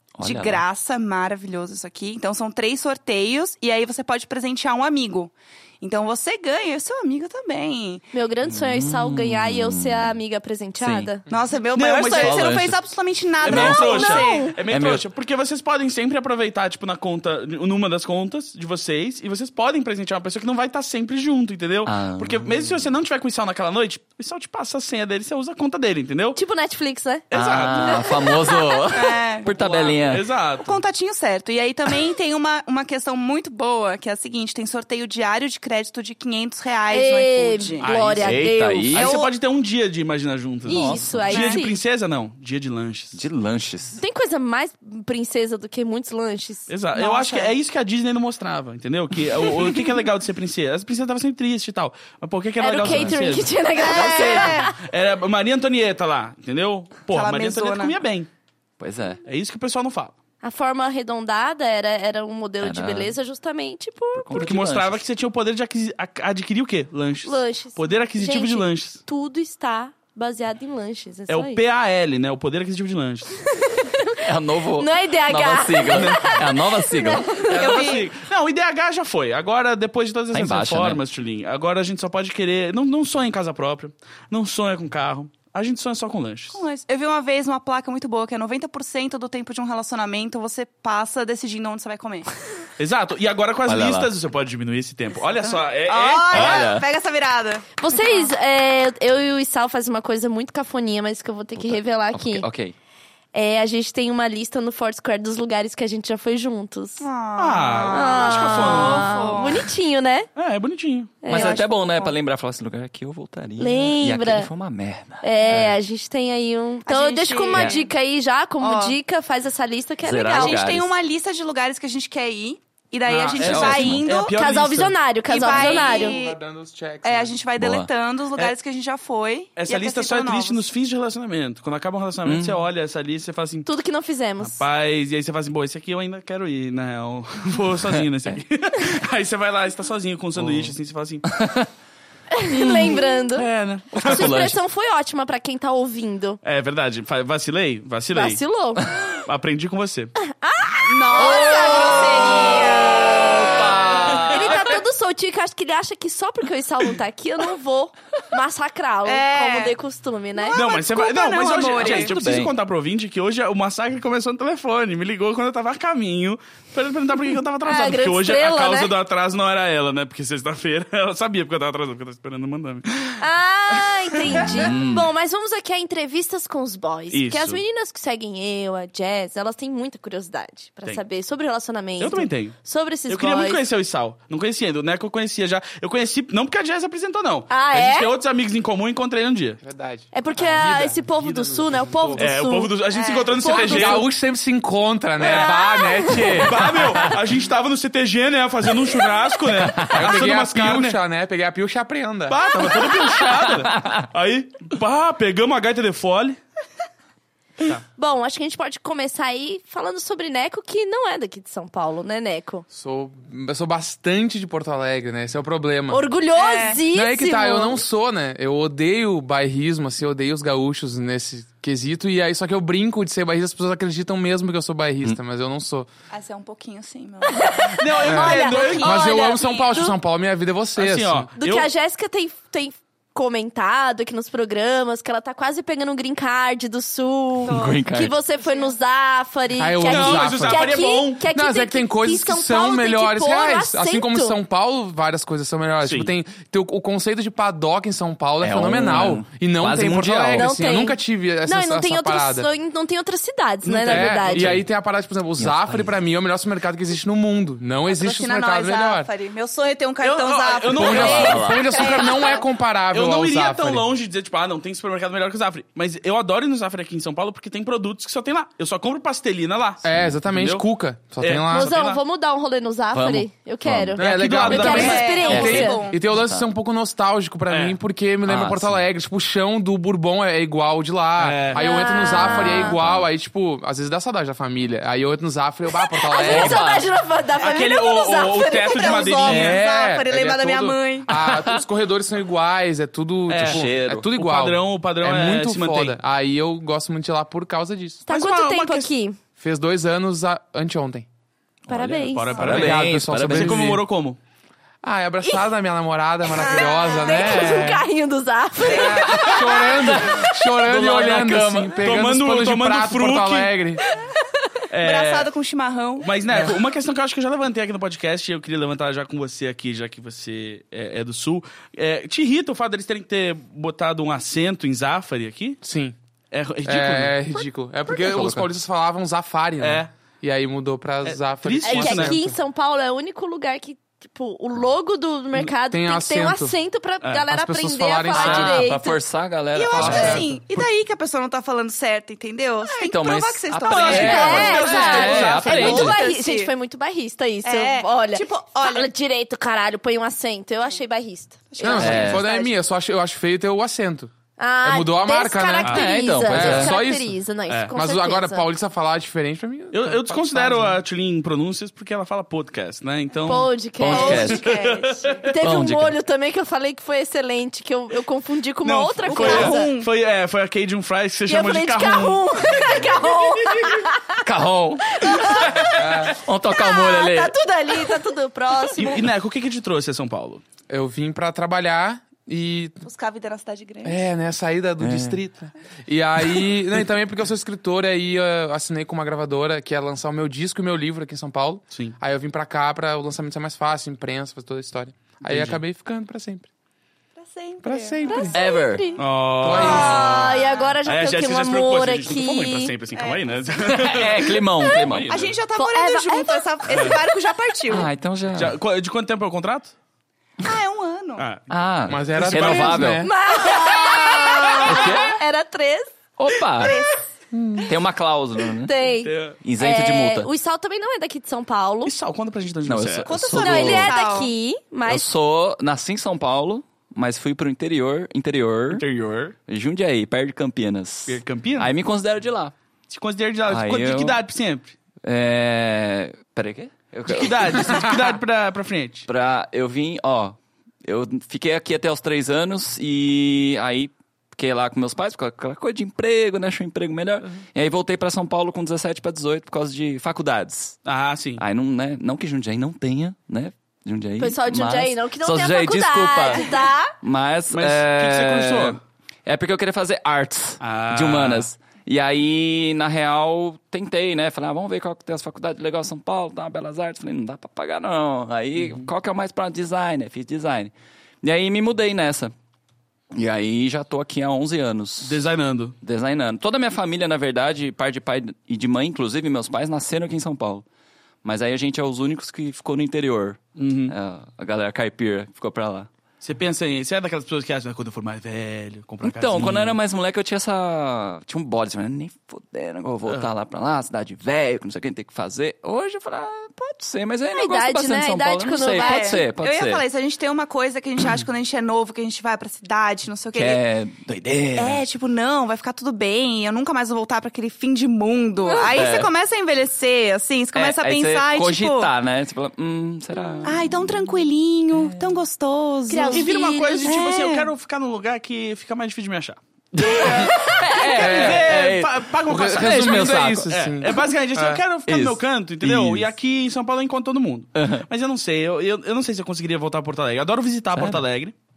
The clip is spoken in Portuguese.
de Olha lá. graça, maravilhoso isso aqui. Então são três sorteios e aí você pode presentear um amigo. Então você ganha, e o seu amigo também. Meu grande sonho é o Sal ganhar e eu ser a amiga presenteada. Nossa, meu Não, maior mas sonho é que fala você não antes. fez absolutamente nada É meio pra trouxa. você. É meio É meio- trouxa. Porque vocês podem sempre aproveitar, tipo, na conta, numa das contas de vocês, e vocês podem presentear uma pessoa que não vai estar sempre junto, entendeu? Ah. Porque mesmo se você não tiver com o Sal naquela noite, o Sal te passa a senha dele, você usa a conta dele, entendeu? Tipo Netflix, né? Ah, famoso. É. Por tabelinha. O Exato. contatinho certo. E aí também tem uma, uma questão muito boa, que é a seguinte: tem sorteio diário de crédito de 500 reais Ei, no iFood. glória a Eita, Deus. aí- Aí É você o- pode ter um dia de imaginar juntas. Isso, Nossa. aí Dia de sim. princesa, não. Dia de lanches. De lanches. Tem coisa mais princesa do que muitos lanches? Exato. Eu Nossa. acho que é isso que a Disney não mostrava, entendeu? Que, o, o- o que, que é legal de ser princesa? As princesas estavam sempre tristes e tal. Mas por que, é que era, Era o legal ser né? catering que tinha princesa? na gravação. Era Maria Antonieta lá, entendeu? Pô, Aquela Maria Antonieta mesona. comia bem. Pois é. É isso que o pessoal não fala. A forma arredondada era, era um modelo de Era- beleza justamente por, por Porque mostrava que você tinha o poder de aquisi- a- adquirir o quê? Lanches. lanches. Poder aquisitivo de Gente, lanches. Tudo está baseado em lanches. É, É só o isso. PAL, né? O poder aquisitivo de lanches. que. É a novo, Não é tá IDH. nova sigla. É a nova sigla. É, não, assim, não, o IDH já foi. Agora, depois de todas Tá essas embaixo, reformas, Tulin, agora a gente só pode querer. Não, não sonha em casa própria, não sonha com carro. A gente sonha só com lanches. Mas Eu vi uma vez uma placa muito boa que é 90% do tempo de um relacionamento você passa decidindo onde você vai comer. Exato. E agora com as Olha lá. listas, você pode diminuir esse tempo. Olha só, é. é- Olha, Olha. pega essa virada. Vocês, é, eu e o Isal faz uma coisa muito cafoninha, mas que eu vou ter que revelar aqui. Ok. ok. É, a gente tem uma lista no Foursquare dos lugares que a gente já foi juntos. Ah, acho que é fofo. fofo. Bonitinho, né? É, é bonitinho. Mas é eu tá até bom, né? Pra lembrar, falar assim, lugar aqui eu voltaria. Lembra. E aquele foi uma merda. É, a gente tem aí um. Então, gente- deixa com uma É. dica aí já, como Ó. dica, faz essa lista que é Zerar Então, A legal. gente tem lugares. uma lista de lugares que a gente quer ir. E daí Ah, a gente é vai ótimo. indo. É a pior Casal lista. visionário, casal E vai- visionário. E- dando os checks. É, né? a gente vai Boa. deletando os lugares que a gente já foi. É, Essa e lista só é acrescentando triste novos. nos fins de relacionamento. Quando acaba um Hum. relacionamento, você olha essa lista e fala assim. Tudo que não fizemos. Rapaz, e aí você fala assim, bom, esse aqui eu ainda quero ir, na real. Vou sozinho nesse aqui. É. aí você vai lá, você tá sozinho com um sanduíche, assim, você fala assim, Lembrando. é, né? A sua Lanche. expressão foi ótima pra quem tá ouvindo. É verdade, Fa- vacilei, vacilei. Vacilou. Aprendi com você. Ele tá Ah. todo soltinho que eu acho que ele acha que só porque o Isal não tá aqui, eu não vou massacrâlo, É. como de costume, né? Não, mas você vai. desculpa Não, mas não, hoje. amores. Gente, eu Tudo preciso bem. contar pro ouvinte que hoje o massacre começou no telefone. Me ligou quando eu tava a caminho pra ele perguntar por que que eu tava atrasado. Ah, porque grande hoje estrela, a causa né? do atraso não era ela, né? Porque sexta-feira ela sabia porque eu tava atrasado, porque eu tava esperando mandar. Ah, entendi. Bom, mas vamos aqui a entrevistas com os boys. Hum. Isso. Porque as meninas que seguem eu, a Jazz, elas têm muita curiosidade pra Tem. saber sobre relacionamento. Eu também tenho. Sobre esses Eu boys. queria muito conhecer o Isal. Não conhecia ainda. O Neco eu conhecia já. Eu conheci, não porque a Jess apresentou, não. Ah, a é? gente tem outros amigos em comum e encontrei ele um dia. Verdade. É porque A vida, ah, esse povo vida do nos sul, né? O povo do É, sul. o povo do. Tipo, A gente se encontrou no povo do CTG. sul. Gaúcho sempre se encontra, né? É. Bah, né, tchê? Bah, meu, a gente tava no CTG, né? Fazendo um churrasco, né? Eu Assando peguei a umas carnes. pilcha, né? Peguei a pilcha prenda. Pá, tava toda pinchada. Aí, pá, pegamos a gaita de fole. Bom, acho que a gente pode começar aí falando sobre Neco, que não é daqui de São Paulo, né, Neco? Sou, eu sou bastante de Porto Alegre, né? Esse é o problema. Orgulhosíssimo! Não é que tá, eu não sou, né? Eu odeio o bairrismo, assim, eu odeio os gaúchos nesse quesito. E aí, só que eu brinco de ser bairrista, as pessoas acreditam mesmo que eu sou Hum. bairrista, mas eu não sou. Ah, você é um pouquinho sim, meu. Não, eu É. Olha, entendo. eu Hum. olha, Mas eu amo São Paulo, do- tipo, São Paulo, minha vida é você. Assim, Assim, ó. Do eu, que a Jéssica tem, tem comentado aqui nos programas, que ela tá quase pegando um green card do sul. Green card. Que você foi no Zafari. Um Ah, eu que amo aqui- Não, mas o que Zafari é aqui- bom. Que aqui não, mas tem é que tem coisas que, São são Paulo tem que melhores. pôr reais. assim acento. como em São Paulo, várias coisas são melhores. Sim. Tipo, tem, tem o, o conceito de paddock em São Paulo é, É um- fenomenal. E não quase tem em Porto mundial. Alegre, Não assim. tem. Eu nunca tive essa, Não, e não essa tem, outros, parada. não tem outras cidades, né, na É, verdade. E aí tem a parada, tipo, por exemplo, o Zafari, pra mim, é o melhor supermercado que existe no mundo. Não existe Patrocina supermercado nós, melhor. Zafari. Meu sonho é ter um um Eu- cartão eu- eu Zafari. não- Pão de Olha açúcar, lá. pão de açúcar não é comparável eu não ao iria tão Zafari. longe de dizer, tipo, ah, não tem supermercado melhor que o Zafari. Mas eu adoro ir no Zafari aqui em São Paulo porque tem produtos que só tem lá. Eu só compro pastelina lá. É, exatamente, Entendeu? Cuca. Só É. tem ah, lá. Mozão, tem lá. Mozão, vamos dar um rolê no Zafari? Vamos. Eu quero. É, do legal. lado Eu da quero minha- essa É, experiência. tem- E tem o lance de ser um pouco nostálgico pra É. mim, porque me lembra Ah, Porto sim. Alegre. Tipo, o chão do Bourbon é é igual de lá. É. Aí eu entro Ah. no Zafari, é igual. Aí, tipo, às vezes dá saudade da família. Aí eu entro no Zafari, eu, bah, Porto A gente tem Alegre. saudade da fa- da família. Aquele- É, eu vou no o- o- Zafari. o teto de Comprar uns madeirinha. ovos. É. Zafari, ele lembrar da minha todo- mãe. Ah, todos os corredores são iguais, é tudo, É. tipo, Cheiro. é tudo O igual. padrão- o padrão é- muito se mantém. foda. Aí eu gosto muito de ir lá por causa disso. Tá Mas quanto uma- uma tempo questão- aqui? Fez dois anos a... anteontem. Parabéns. para- Parabéns, parabéns. Obrigado, pessoal, parabéns. Você sobrevivi. comemorou como? Ah, é abraçada da minha namorada, maravilhosa, Dentro de um né? carrinho do Zafari. Chorando, chorando Do e lado da olhando, cama. assim, pegando Tomando- os panos de tomando prato fruque. Porto Alegre. É. Abraçado com chimarrão. Mas, É. né, uma questão que eu acho que eu já levantei aqui no podcast, e eu queria levantar já com você aqui, já que você é, é do Sul. É, te irrita o fato deles terem que ter botado um acento em Zafari aqui? Sim. É ridículo, né? É, é ridículo. É porque que os colocaram? paulistas falavam Zafari, né? É. E aí mudou pra Zafari. triste É com isso, que né? acento. aqui em São Paulo é o único lugar que, tipo, o logo do mercado tem, Tem que ter um acento. acento pra galera As pessoas aprender a falarem falar certo. Ah, direito. pra forçar a galera E a eu acho falar que certo. assim, e daí que a pessoa não tá falando certo, entendeu? Você tem então, que provar mas que vocês estão aprende. certos. É, É, é, é, aprende. muito Foda-se. barrista. Gente, foi muito barrista isso. É, Eu- olha, tipo, olha- fala direito, caralho, põe um acento. Eu achei barrista. Eu Não, achei é. É. foda é barrista. minha, eu só acho, eu acho feio ter o acento. Ah, É, mudou a marca, né? descaracteriza, É, então, pois é. Só isso. descaracteriza. Não, isso com Mas certeza. agora, paulista falar diferente pra mim. Eu, eu tá- desconsidero tá- a Tulin em pronúncias porque ela fala podcast, né? Então. Podcast. Podcast. Podcast. E Teve um Onde, cara? molho também que eu falei que foi excelente, que eu, eu confundi com uma Não, outra foi, coisa. Carrum. Foi, é, foi a Cajun Fries que você E eu chamou falei de de carrum. carrum. carrum. Carrol. "Ah, Vamos tocar o molho ali. Ah, tá tudo ali, tá tudo E, próximo. e Neco, o que que te trouxe a São Paulo? Eu vim pra trabalhar e. Buscar a vida na cidade grande. É, né? Saída do distrito. E aí. não, e também porque eu sou escritor, e aí eu assinei com uma gravadora que ia lançar o meu disco e o meu livro aqui em São Paulo. Sim. Aí eu vim pra cá pra o lançamento ser mais fácil, imprensa, fazer toda a história. Aí eu acabei ficando pra sempre. Pra sempre. Pra sempre. Ever. Sempre. Oh. Ah, e agora já Aí a tem aqui um Jéssica é, já se preocupou, amor assim, a gente não tá falando pra aqui. sempre, assim, calma aí, né? É, climão, climão. A gente já tá Fo- morando Eva- junto, essa- esse barco já partiu. Ah, então já... Já- qu- de quanto tempo é o contrato? Ah, é um ano. Ah, Ah, Mas era três, renovável. né? Era três, Opa! Tem uma cláusula, né? tem. é. Isento de Hum. É, multa. O Sal também não é daqui de São Paulo. E Sal, conta pra gente de onde Não, você eu é. sou- Quanto sou são Não, ele é Sal. daqui, Eu mas sou... Nasci em São Paulo, mas fui pro interior, interior, Interior. Jundiaí, perto de Campinas. É Campinas? Aí me considero de lá. Se considera de idade. Aí Quanto- De que eu- idade pra sempre? É... Peraí, o quê? Eu... De que idade? assim, de que idade pra, pra frente? Pra... Eu vim, ó... Eu fiquei aqui até os três anos e aí fiquei lá com meus pais, com aquela coisa de emprego, né? Achei um emprego melhor. Uhum. E aí voltei pra São Paulo com 17 pra 18 por causa de faculdades. Ah, sim. Aí não, né? Não que Jundiaí não tenha, né? Jundiaí. o pessoal de mas- Jundiaí não, que não Só tem a Jundiaí, faculdade, desculpa. tá? Mas. Mas o é... que que você cursou? É porque eu queria fazer artes Ah. de humanas. E aí, na real, tentei, né? Falei, ah, vamos ver qual que tem as faculdades legal São Paulo, tá? Belas Artes. Falei, não dá pra pagar, não. Aí, Uhum. qual que é o mais pra design? Aí Fiz design. E aí me mudei nessa. E aí já tô aqui há 11 anos Designando. designando. Toda a minha família, na verdade, par de pai e de mãe, inclusive meus pais, nasceram aqui em São Paulo. Mas aí a gente é os únicos que ficou no interior. É, a galera caipira que ficou pra lá. Você pensa em. Você é daquelas pessoas que acham, "Ah, quando eu for mais velho, comprar Então, casinha." quando eu era mais moleque, eu tinha essa. Tinha um bode, assim, nem fodendo, eu vou voltar lá pra lá, cidade velha, que não sei o que tem que fazer. Hoje eu falo, ah, pode ser, mas aí eu gosto idade, bastante né? de São A idade Paulo. eu Não quando sei, vai. pode ser, pode É. eu ser. ia falar isso, a gente tem uma coisa que a gente acha quando a gente é novo, que a gente vai pra cidade, não sei o quê. que é doideira. É, tipo, não, vai ficar tudo bem, eu nunca mais vou voltar pra aquele fim de mundo. Aí É. você começa a envelhecer, assim, você começa É, a aí você pensar e cogitar, tipo. né? Você fala, hum, será? Ai, tão tranquilinho, tão gostoso. Criar E vira uma coisa de tipo É. assim, eu quero ficar num lugar que fica mais difícil de me achar. é, É, pa- paga uma coisa. Resumindo, É, meu Resumindo, saco. é isso, sim. É, é basicamente assim, eu quero ficar no Isso. meu canto, entendeu? E Isso. aqui em São Paulo eu encontro todo mundo. Mas eu não sei, eu, eu, eu não sei se eu conseguiria voltar a Porto Alegre. Eu Adoro visitar Porto Alegre,